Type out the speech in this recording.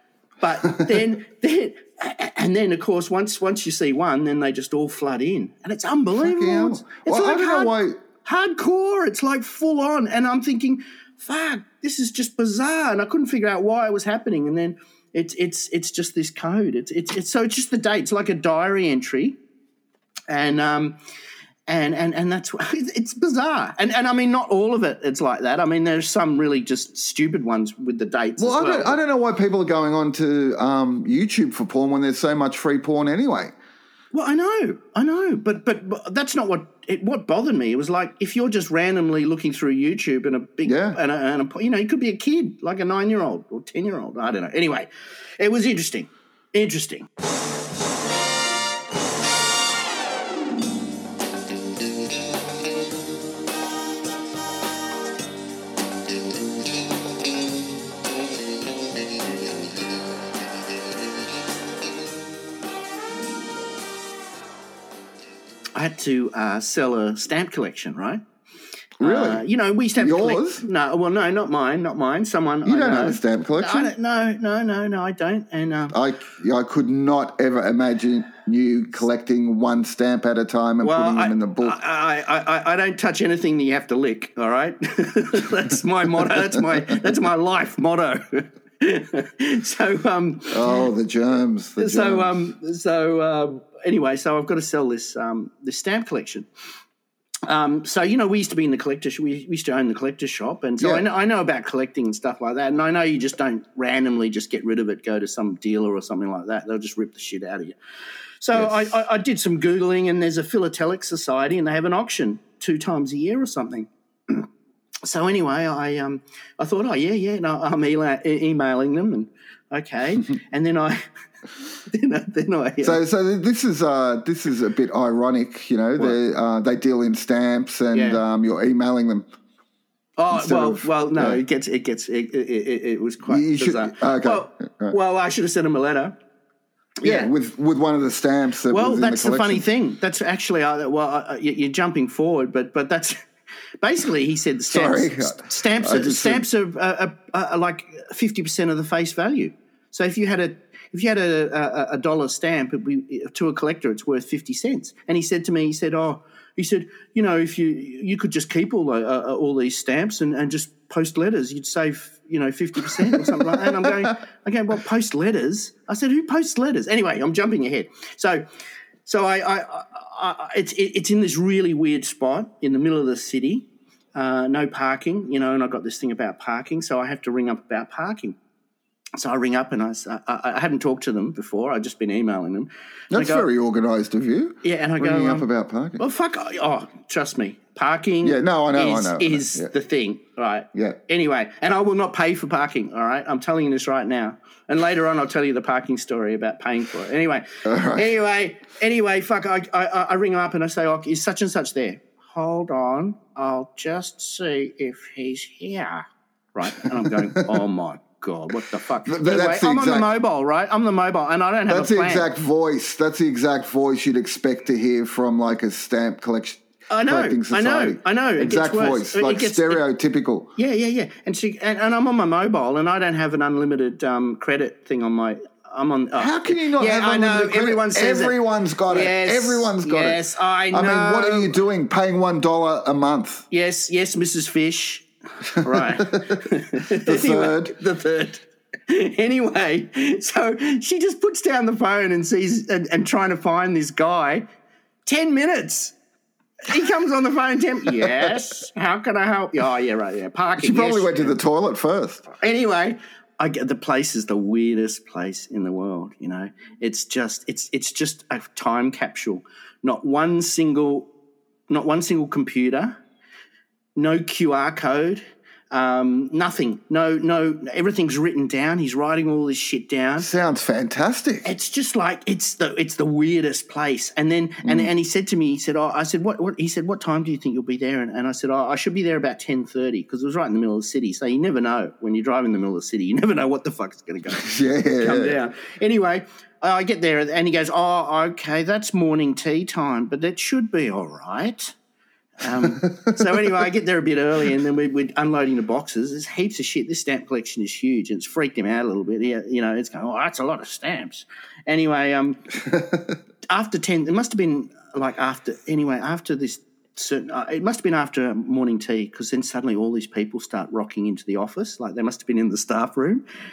But then then. And then, of course, once once you see one, then they just all flood in, and it's unbelievable. hell. It's, it's Well, I like don't know why- hard- hardcore. It's like full on. And I'm thinking, fuck, this is just bizarre. And I couldn't figure out why it was happening. And then it's it's it's just this code. It's it's, it's so it's just the dates, like a diary entry. And um and and and that's it's bizarre. And and I mean not all of it it's like that. I mean there's some really just stupid ones with the dates. Well, as I don't, I don't know why people are going on to um, YouTube for porn when there's so much free porn anyway. Well, I know, I know, but but, but that's not what it, what bothered me. It was like if you're just randomly looking through YouTube and a big Yeah. and, a, and a, you know, you could be a kid, like a nine year old or ten year old. I don't know. Anyway, it was interesting, interesting. I had to uh, sell a stamp collection, right? Really? Uh, you know, we used to have to collect- Yours? no, well, no, not mine, not mine. Someone you I don't know. have a stamp I collection. don't, no, no, no, no, I don't. And um, I, I could not ever imagine you collecting one stamp at a time and putting them I, in the book. I, I, I, I don't touch anything that you have to lick. All right, that's my motto. That's my that's my life motto. so um, oh, the germs. The germs. so um, so um, anyway, so I've got to sell this um, this stamp collection. Um, so you know, we used to be in the collector. sh- We, we used to own the collector shop, and so Yeah. I, know, I know about collecting and stuff like that. And I know you just don't randomly just get rid of it, go to some dealer or something like that. They'll just rip the shit out of you. So Yes. I, I, I did some googling, and there's a philatelic society, and they have an auction two times a year or something. So anyway, I um I thought, oh yeah, yeah, no, I'm ela- e- emailing them, and okay, and then I then I, then I So, so this is uh, this is a bit ironic, you know. They uh, they deal in stamps, and Yeah. um, you're emailing them. oh instead well of- well no yeah. it gets it gets it, it, it, it was quite You- you should- bizarre. okay, well, right. well I should have sent him a letter Yeah, with with one of the stamps. That well was in that's the, the, collection. funny thing that's actually uh, well uh, you- you're jumping forward but but that's basically he said the Sorry. stamps stamps I are, just- stamps are, are, are, are like 50% of the face value so if you had a if you had a, a, a dollar stamp it'd be, to a collector it's worth 50 cents and he said to me he said oh he said you know if you you could just keep all the, uh, uh, all these stamps and, and just post letters you'd save you know 50% or something like that and i'm going okay well post letters i said who posts letters anyway i'm jumping ahead so so I, I, I, I it's it, it's in this really weird spot in the middle of the city, uh, no parking, you know, and I got this thing about parking, so I have to ring up about parking. So I ring up and I, s- I- I- I hadn't talked to them before. I'd just been emailing them. And I That's go- very organised of you. yeah, and I go Bringing um, up about parking. well, fuck. I- Oh, trust me, parking. Yeah, no, I know, I is, know, I know, is yeah. the thing, right? yeah. Anyway, and I will not pay for parking. All right, I'm telling you this right now, and later on I'll tell you the parking story about paying for it. Anyway, right. anyway, anyway, fuck. I, I I- I ring him up and I say, "Oh, is such and such there?" Hold on, I'll just see if he's here. Right, and I'm going, "Oh my god, what the fuck?" Th- that's the I'm on the exact- mobile, right? I'm the mobile, and I don't have That's a the plan. exact voice. That's the exact voice you'd expect to hear from like a stamp collection. I know, collecting I know, society. I know, it gets Exact worse. voice, It- it like gets- it- stereotypical. Yeah, yeah, yeah. And she and, and I'm on my mobile, and I don't have an unlimited um, credit thing on my. I'm on. oh, How can you not? Yeah, have I know. unlimited credit? Everyone says it. Everyone's got Yes, it. Everyone's got yes, it. I I mean, what know. are you doing? Paying one dollar a month? Yes, yes, Mrs. Fish. Right. The third. the third. anyway, so she just puts down the phone and sees and, and trying to find this guy. Ten minutes. He comes on the phone. Ten. Yes. How can I help you? Oh yeah, right. Yeah, parking. She probably yes. went to the toilet first. anyway, I get the place is the weirdest place in the world. You know, it's just it's it's just a time capsule. Not one single, not one single computer, no QR code, um, nothing. No, no, everything's written down. He's writing all this shit down Sounds fantastic. it's just like it's the it's the weirdest place. And then and, and he said to me, he said, oh, I said, what, what he said, what time do you think you'll be there? And, and I said, oh, I should be there about ten thirty because it was right in the middle of the city. So you never know when you drive in the middle of the city, you never know what the fuck is going to go yeah, come down. Anyway, I get there and he goes, oh, okay, that's morning tea time, but that should be all right. Um, so anyway, I get there a bit early, and then we're, we're unloading the boxes. There's heaps of shit. This stamp collection is huge, and it's freaked him out a little bit. Yeah, you know, it's going, oh, that's a lot of stamps. Anyway, um, after ten, it must have been like after anyway after this certain. Uh, it must have been after morning tea because then suddenly all these people start rocking into the office. Like they must have been in the staff room.